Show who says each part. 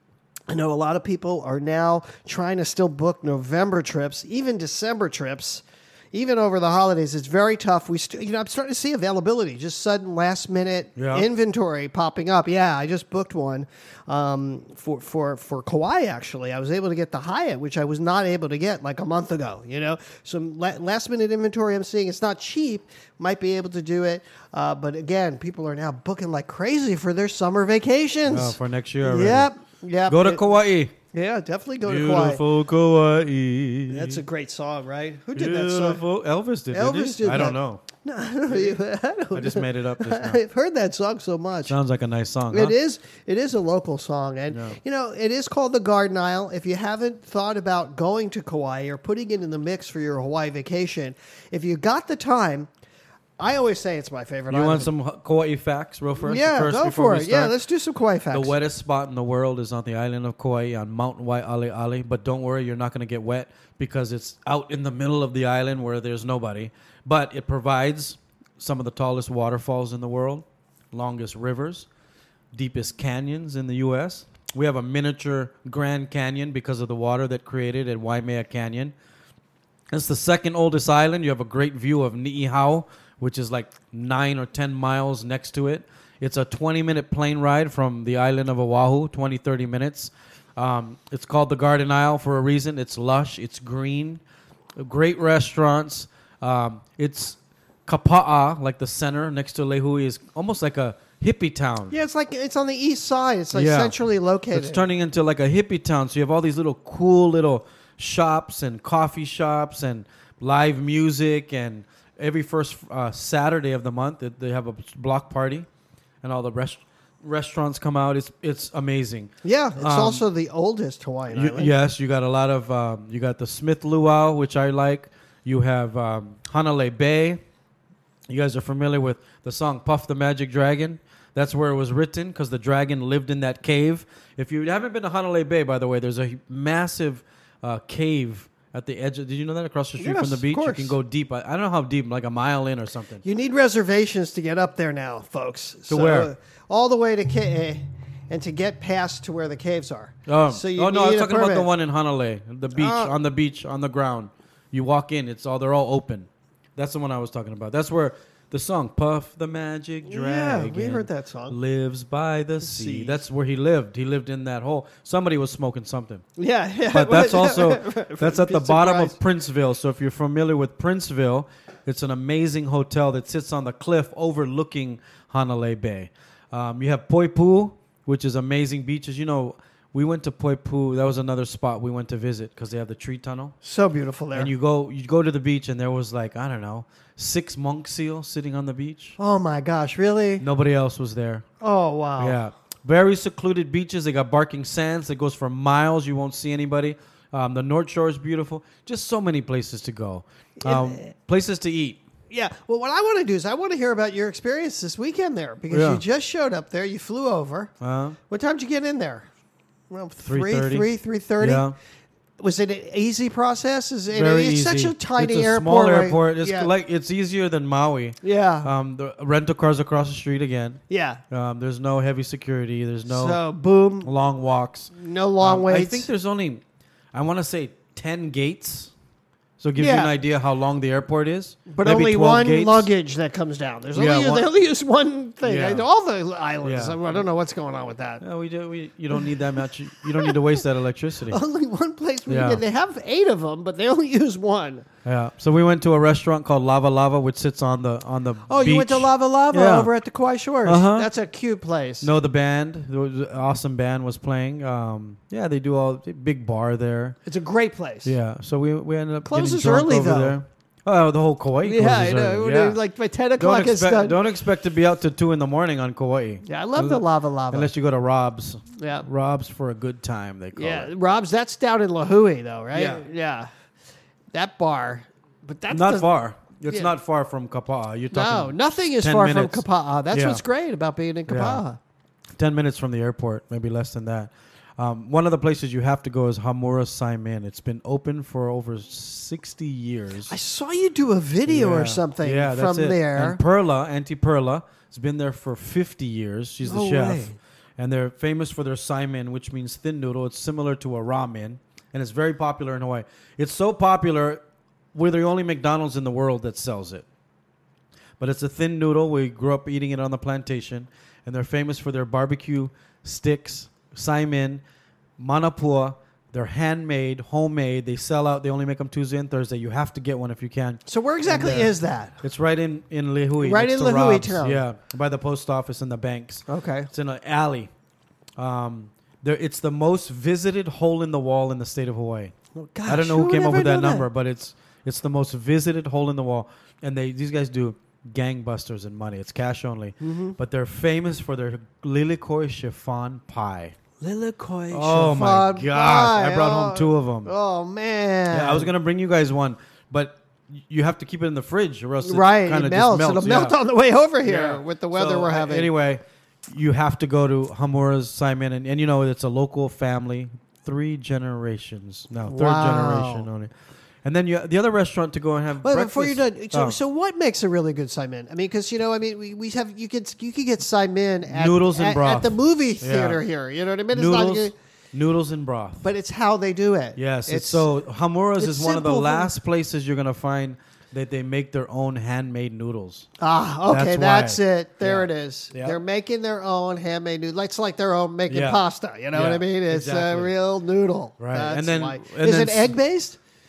Speaker 1: I know a lot of people are now trying to still book November trips, even December trips, even over the holidays. It's very tough. We, st- you know, I'm starting to see availability, just sudden last minute
Speaker 2: Yeah.
Speaker 1: inventory popping up. Yeah, I just booked one um, for for for Kauai. Actually, I was able to get the Hyatt, which I was not able to get like a month ago. You know, some la- last minute inventory. I'm seeing it's not cheap. Might be able to do it, uh, but again, people are now booking like crazy for their summer vacations.
Speaker 2: Oh, for next year already.
Speaker 1: Yep. Yep.
Speaker 2: Go to
Speaker 1: It-
Speaker 2: Kauai.
Speaker 1: yeah, definitely go to Kauai.
Speaker 2: Beautiful Kauai.
Speaker 1: That's a great song, right? Who did that song?
Speaker 2: Beautiful. Elvis did didn't he?
Speaker 1: Elvis did
Speaker 2: I
Speaker 1: that.
Speaker 2: don't know.
Speaker 1: No, I don't, I
Speaker 2: I
Speaker 1: don't
Speaker 2: just made it up just now.
Speaker 1: I've heard that song so much.
Speaker 2: Sounds like a nice song. huh?
Speaker 1: It is. It is a local song, and you know it is called the Garden Isle. If you haven't thought about going to Kauai or putting it in the mix for your Hawaii vacation, if you got the time, I always say it's my favorite.
Speaker 2: You want
Speaker 1: island.
Speaker 2: some Ho- Kauai facts real first?
Speaker 1: Yeah,
Speaker 2: first
Speaker 1: go
Speaker 2: before
Speaker 1: for
Speaker 2: we
Speaker 1: it. Yeah,
Speaker 2: start?
Speaker 1: let's do some Kauai facts.
Speaker 2: The wettest spot in the world is on the island of Kauai on Mount Waialeale, but don't worry, you're not going to get wet because it's out in the middle of the island where there's nobody. But it provides some of the tallest waterfalls in the world, longest rivers, deepest canyons in the U.S. We have a miniature Grand Canyon because of the water that created at Waimea Canyon. It's the second oldest island. You have a great view of Niihau, which is like nine or ten miles next to it. It's a 20 minute plane ride from the island of Oahu, 20, 30 minutes. Um, it's called the Garden Isle for a reason. It's lush, it's green, great restaurants. Um, it's Kapa'a, like the center next to Lehui, is almost like a hippie town.
Speaker 1: yeah, it's like it's on the east side. It's like
Speaker 2: Yeah.
Speaker 1: centrally located.
Speaker 2: It's turning into like a hippie town. So you have all these little cool little shops and coffee shops and live music. And every first uh, Saturday of the month, it- they have a block party, and all the rest- restaurants come out. It's it's amazing.
Speaker 1: yeah, it's
Speaker 2: Um,
Speaker 1: also the oldest Hawaiian
Speaker 2: You-
Speaker 1: island.
Speaker 2: yes, you got a lot of um, you got the Smith Luau, which I like. You have um, Hanalei Bay. You guys are familiar with the song "Puff the Magic Dragon." That's where it was written because the dragon lived in that cave. If you haven't been to Hanalei Bay, by the way, there's a massive uh, cave at the edge. of Did you know that across the street
Speaker 1: Yes,
Speaker 2: from the
Speaker 1: of
Speaker 2: beach, you
Speaker 1: course.
Speaker 2: can go deep. I, I don't know how deep, like a mile in or something.
Speaker 1: You need reservations to get up there now, folks. To
Speaker 2: where?
Speaker 1: all the way to Ke'e and to get past to where the caves are.
Speaker 2: Oh, oh no, I
Speaker 1: need
Speaker 2: was
Speaker 1: a
Speaker 2: talking about the
Speaker 1: permit.
Speaker 2: one in Hanalei, the beach,
Speaker 1: Ah.
Speaker 2: on the beach, on the ground. You walk in, it's all they're all open. That's the one I was talking about. That's where the song "Puff the Magic
Speaker 1: Yeah, we
Speaker 2: Dragon."
Speaker 1: heard that song.
Speaker 2: Lives by the sea.
Speaker 1: sea.
Speaker 2: That's where he lived. He lived in that hole. Somebody was smoking something,
Speaker 1: Yeah, yeah.
Speaker 2: but that's also that's at
Speaker 1: Be
Speaker 2: the bottom
Speaker 1: surprised.
Speaker 2: of Princeville. So if you're familiar with Princeville, it's an amazing hotel that sits on the cliff overlooking Hanalei Bay. Um, you have Poipu, which is amazing beaches. You know, we went to Poipu. That was another spot we went to visit because they have the tree tunnel.
Speaker 1: So beautiful there.
Speaker 2: And you go you go to the beach and there was like I don't know six monk seals sitting on the beach.
Speaker 1: oh my gosh, really?
Speaker 2: Nobody else was there.
Speaker 1: Oh wow.
Speaker 2: Yeah. Very secluded beaches. They got barking sands that goes for miles. You won't see anybody. Um, the North Shore is beautiful. Just so many places to go. Um, places to eat.
Speaker 1: Yeah. Well, what I want to do is I want to hear about your experience this weekend there because
Speaker 2: Yeah.
Speaker 1: you just showed up there. You flew over.
Speaker 2: Uh,
Speaker 1: What time did you get in there? Well, three,
Speaker 2: 3:30.
Speaker 1: three, three thirty.
Speaker 2: Yeah.
Speaker 1: Was it an easy process? Is it?
Speaker 2: Very
Speaker 1: it's
Speaker 2: easy.
Speaker 1: such a tiny
Speaker 2: it's a
Speaker 1: airport.
Speaker 2: Small
Speaker 1: right?
Speaker 2: airport. It's
Speaker 1: yeah.
Speaker 2: like it's easier than Maui.
Speaker 1: yeah,
Speaker 2: Um, the rental cars across the street again.
Speaker 1: yeah.
Speaker 2: Um, there's no heavy security. There's no
Speaker 1: So boom,
Speaker 2: long walks.
Speaker 1: no long
Speaker 2: Um,
Speaker 1: waits.
Speaker 2: I think there's only, I want to say, ten gates. So it gives you
Speaker 1: Yeah.
Speaker 2: an idea how long the airport is.
Speaker 1: But
Speaker 2: Maybe
Speaker 1: only
Speaker 2: 12
Speaker 1: one
Speaker 2: gates.
Speaker 1: luggage that comes down. There's
Speaker 2: Yeah,
Speaker 1: only
Speaker 2: one-
Speaker 1: they only use one thing.
Speaker 2: Yeah.
Speaker 1: I- all the islands.
Speaker 2: Yeah.
Speaker 1: I, I don't know what's going on with that.
Speaker 2: Yeah, we do. We, you don't need that much. You don't need to waste that electricity.
Speaker 1: Only one place we
Speaker 2: Yeah.
Speaker 1: did. They have eight of them, but they only use one.
Speaker 2: Yeah. So we went to a restaurant called Lava Lava, which sits on the on the.
Speaker 1: Oh, you went to
Speaker 2: beach.
Speaker 1: Lava Lava
Speaker 2: Yeah.
Speaker 1: over at the Kauai Shores.
Speaker 2: Uh-huh.
Speaker 1: That's a cute place.
Speaker 2: No, the band, there was an awesome band, was playing. Um, yeah, they do all big bar there.
Speaker 1: It's a great place.
Speaker 2: Yeah, so we we ended up getting
Speaker 1: Closes
Speaker 2: drunk
Speaker 1: early,
Speaker 2: over
Speaker 1: though.
Speaker 2: There. Oh, the whole Kauai.
Speaker 1: Yeah, I
Speaker 2: closes
Speaker 1: know.
Speaker 2: early.
Speaker 1: When they-
Speaker 2: Yeah.
Speaker 1: Like by ten o'clock,
Speaker 2: don't
Speaker 1: it's done.
Speaker 2: expect don't expect to be out till two in the morning on Kauai.
Speaker 1: yeah, I love the lava lava.
Speaker 2: Unless you go to Rob's,
Speaker 1: yeah,
Speaker 2: Rob's for a good time they call
Speaker 1: yeah.
Speaker 2: it.
Speaker 1: Rob's. That's down in Lahui, though, right?
Speaker 2: Yeah.
Speaker 1: That bar, but that's
Speaker 2: Not
Speaker 1: the-
Speaker 2: far. It's
Speaker 1: Yeah.
Speaker 2: not far from Kapaa. You're
Speaker 1: No,
Speaker 2: talking
Speaker 1: nothing is
Speaker 2: 10
Speaker 1: far
Speaker 2: minutes.
Speaker 1: from Kapaa. That's
Speaker 2: Yeah.
Speaker 1: what's great about being in Kapaa.
Speaker 2: ten minutes from the airport, maybe less than that. Um, one of the places you have to go is Hamura Saimin. It's been open for over sixty years.
Speaker 1: I saw you do a video or
Speaker 2: Yeah.
Speaker 1: something
Speaker 2: Yeah, that's
Speaker 1: from
Speaker 2: it.
Speaker 1: there.
Speaker 2: And Perla, Auntie Perla, has been there for 50 years. She's
Speaker 1: No
Speaker 2: the chef.
Speaker 1: way.
Speaker 2: And they're famous for their saimin, which means thin noodle. It's similar to a ramen, and it's very popular in Hawaii. It's so popular, we're the only McDonald's in the world that sells it. But it's a thin noodle. We grew up eating it on the plantation, and they're famous for their barbecue sticks, saimin, manapua. They're handmade, homemade. They sell out. They only make them Tuesday and Thursday. You have to get one if you can.
Speaker 1: so where exactly
Speaker 2: there.
Speaker 1: is that?
Speaker 2: It's right in in Lihui.
Speaker 1: Right
Speaker 2: next
Speaker 1: in
Speaker 2: to
Speaker 1: Lihui
Speaker 2: Rob's.
Speaker 1: town.
Speaker 2: Yeah, by the post office and the banks.
Speaker 1: Okay.
Speaker 2: It's in an alley. Um, there, it's the most visited hole in the wall in the state of Hawaii.
Speaker 1: Well,
Speaker 2: I
Speaker 1: gosh,
Speaker 2: don't know
Speaker 1: who
Speaker 2: who
Speaker 1: would
Speaker 2: came up
Speaker 1: ever
Speaker 2: with that
Speaker 1: know that?
Speaker 2: number, but it's it's the most visited hole in the wall, and they these guys do gangbusters and money. It's cash only,
Speaker 1: Mm-hmm.
Speaker 2: but they're famous for their lilikoi chiffon pie.
Speaker 1: Lilikoi.
Speaker 2: Oh my
Speaker 1: chiffon
Speaker 2: gosh!
Speaker 1: pie.
Speaker 2: I brought
Speaker 1: Oh,
Speaker 2: home two of them.
Speaker 1: Oh man.
Speaker 2: Yeah, I was gonna bring you guys one, but y- you have to keep it in the fridge, or else
Speaker 1: right.
Speaker 2: it kind
Speaker 1: It
Speaker 2: of
Speaker 1: melts.
Speaker 2: Melts.
Speaker 1: It'll melt
Speaker 2: yeah.
Speaker 1: on the way over here
Speaker 2: Yeah.
Speaker 1: with the weather
Speaker 2: So,
Speaker 1: we're
Speaker 2: a-
Speaker 1: having.
Speaker 2: Anyway, you have to go to Hamura's Simon, and, and you know it's a local family, three generations now, third
Speaker 1: Wow.
Speaker 2: generation only. And then you, the other restaurant to go and have.
Speaker 1: Wait,
Speaker 2: breakfast.
Speaker 1: before you're done, so,
Speaker 2: Oh.
Speaker 1: so what makes a really good saimin? I mean, because you know, I mean, we, we have you could you could get saimin at,
Speaker 2: Noodles and
Speaker 1: at, at
Speaker 2: broth.
Speaker 1: the movie
Speaker 2: Yeah.
Speaker 1: theater here. You know what I mean? It's not,
Speaker 2: noodles,
Speaker 1: good,
Speaker 2: noodles and broth.
Speaker 1: but it's how they do it.
Speaker 2: yes, it's, so Hamura's
Speaker 1: it's
Speaker 2: is one of the
Speaker 1: simple, but-
Speaker 2: last places you're gonna find that they make their own handmade noodles.
Speaker 1: ah okay. That's,
Speaker 2: That's why.
Speaker 1: it. There
Speaker 2: Yeah.
Speaker 1: it is.
Speaker 2: Yep.
Speaker 1: They're making their own handmade noodle. It's like their own making
Speaker 2: Yeah.
Speaker 1: pasta. You know what I
Speaker 2: Yeah,
Speaker 1: mean? It's a
Speaker 2: exactly.
Speaker 1: real noodle.
Speaker 2: Right.
Speaker 1: That's
Speaker 2: And then-
Speaker 1: why.
Speaker 2: and
Speaker 1: is it
Speaker 2: then s-
Speaker 1: egg based?